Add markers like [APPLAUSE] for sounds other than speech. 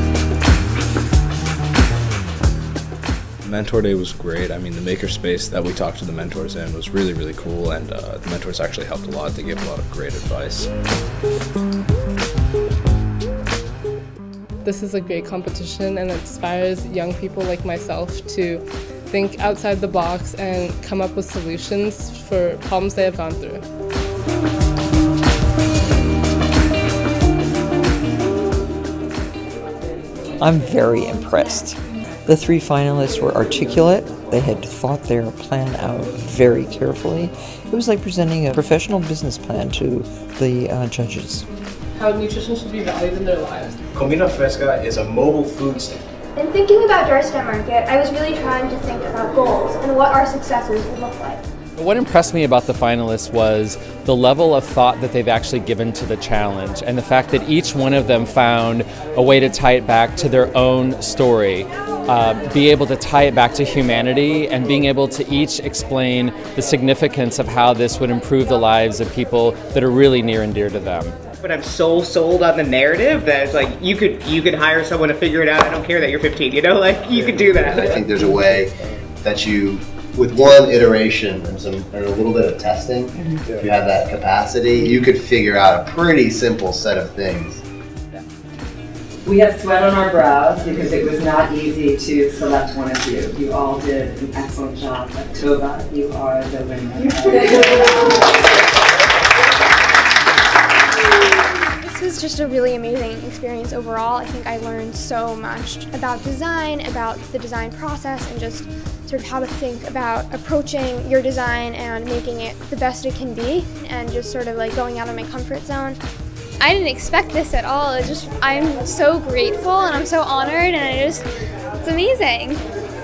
Mentor Day was great. I mean, the makerspace that we talked to the mentors in was really, really cool, and uh, the mentors actually helped a lot. They gave a lot of great advice. This is a great competition and it inspires young people like myself to think outside the box and come up with solutions for problems they have gone through. I'm very impressed. The three finalists were articulate. They had thought their plan out very carefully. It was like presenting a professional business plan to the uh, judges. How nutrition should be valued in their lives. Comida Fresca is a mobile food stand. In thinking about Doorstep Market, I was really trying to think about goals and what our successes would look like. What impressed me about the finalists was the level of thought that they've actually given to the challenge and the fact that each one of them found a way to tie it back to their own story. Uh, be able to tie it back to humanity and being able to each explain the significance of how this would improve the lives of people that are really near and dear to them. But I'm so sold on the narrative that it's like you could you could hire someone to figure it out. I don't care that you're 15. You know, [LAUGHS] like you could do that. I think there's a way that you with one iteration and some and a little bit of testing, mm-hmm. if you have that capacity, you could figure out a pretty simple set of things. We have sweat on our brows because it was not easy to select one of you. You all did an excellent job. But Tova, you are the winner. this was just a really amazing experience overall. I think I learned so much about design, about the design process, and just sort of how to think about approaching your design and making it the best it can be and just sort of like going out of my comfort zone. I didn't expect this at all. It's just I'm so grateful and I'm so honored and I just it's amazing.